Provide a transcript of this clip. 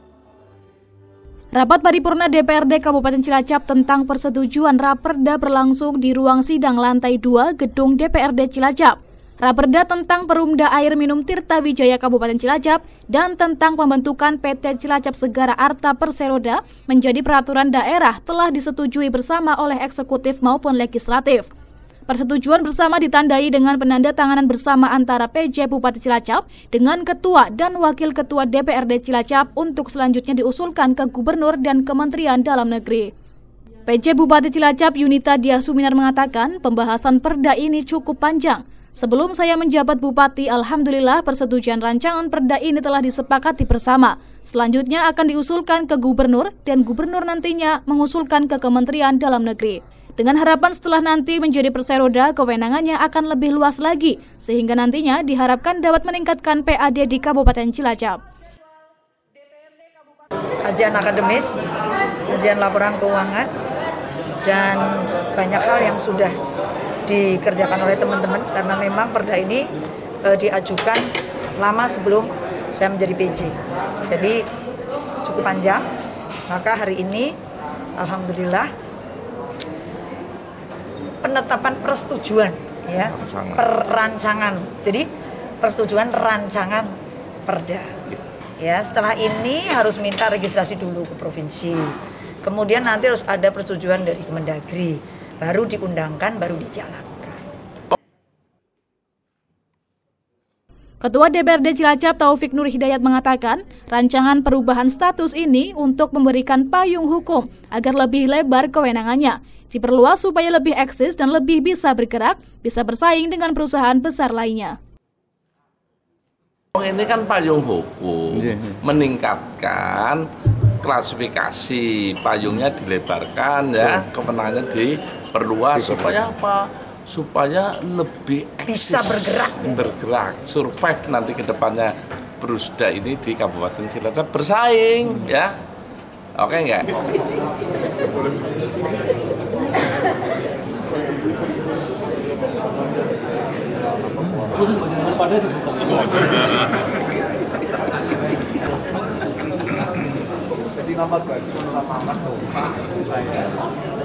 Rapat paripurna DPRD Kabupaten Cilacap tentang persetujuan Raperda berlangsung di ruang sidang lantai 2 Gedung DPRD Cilacap. Raperda tentang Perumda Air Minum Tirta Wijaya Kabupaten Cilacap dan tentang pembentukan PT Cilacap Segara Arta Perseroda menjadi peraturan daerah telah disetujui bersama oleh eksekutif maupun legislatif. Persetujuan bersama ditandai dengan penanda tanganan bersama antara PJ Bupati Cilacap dengan Ketua dan Wakil Ketua DPRD Cilacap untuk selanjutnya diusulkan ke Gubernur dan Kementerian Dalam Negeri. PJ Bupati Cilacap Yunita Dia Suminar mengatakan pembahasan perda ini cukup panjang. Sebelum saya menjabat Bupati, Alhamdulillah persetujuan rancangan perda ini telah disepakati bersama. Selanjutnya akan diusulkan ke Gubernur dan Gubernur nantinya mengusulkan ke Kementerian Dalam Negeri. Dengan harapan setelah nanti menjadi perseroda, kewenangannya akan lebih luas lagi, sehingga nantinya diharapkan dapat meningkatkan PAD di Kabupaten Cilacap. Kajian akademis, kajian laporan keuangan, dan banyak hal yang sudah dikerjakan oleh teman-teman karena memang perda ini e, diajukan lama sebelum saya menjadi PJ. Jadi cukup panjang. Maka hari ini alhamdulillah penetapan persetujuan ya. Perancangan. Jadi persetujuan rancangan perda. Ya setelah ini harus minta registrasi dulu ke provinsi. Kemudian nanti harus ada persetujuan dari Kemendagri. Baru diundangkan baru dijalankan Ketua DPRD Cilacap Taufik Nur Hidayat mengatakan, rancangan perubahan status ini untuk memberikan payung hukum agar lebih lebar kewenangannya, diperluas supaya lebih eksis dan lebih bisa bergerak, bisa bersaing dengan perusahaan besar lainnya. Ini kan payung hukum, iya, iya. meningkatkan klasifikasi, payungnya dilebarkan ya, kewenangannya diperluas supaya apa? Supaya lebih eksis, bisa bergerak bergerak survive nanti ke depannya Brusda ini di Kabupaten Cilacap. Bersaing ya. Oke enggak Jadi nama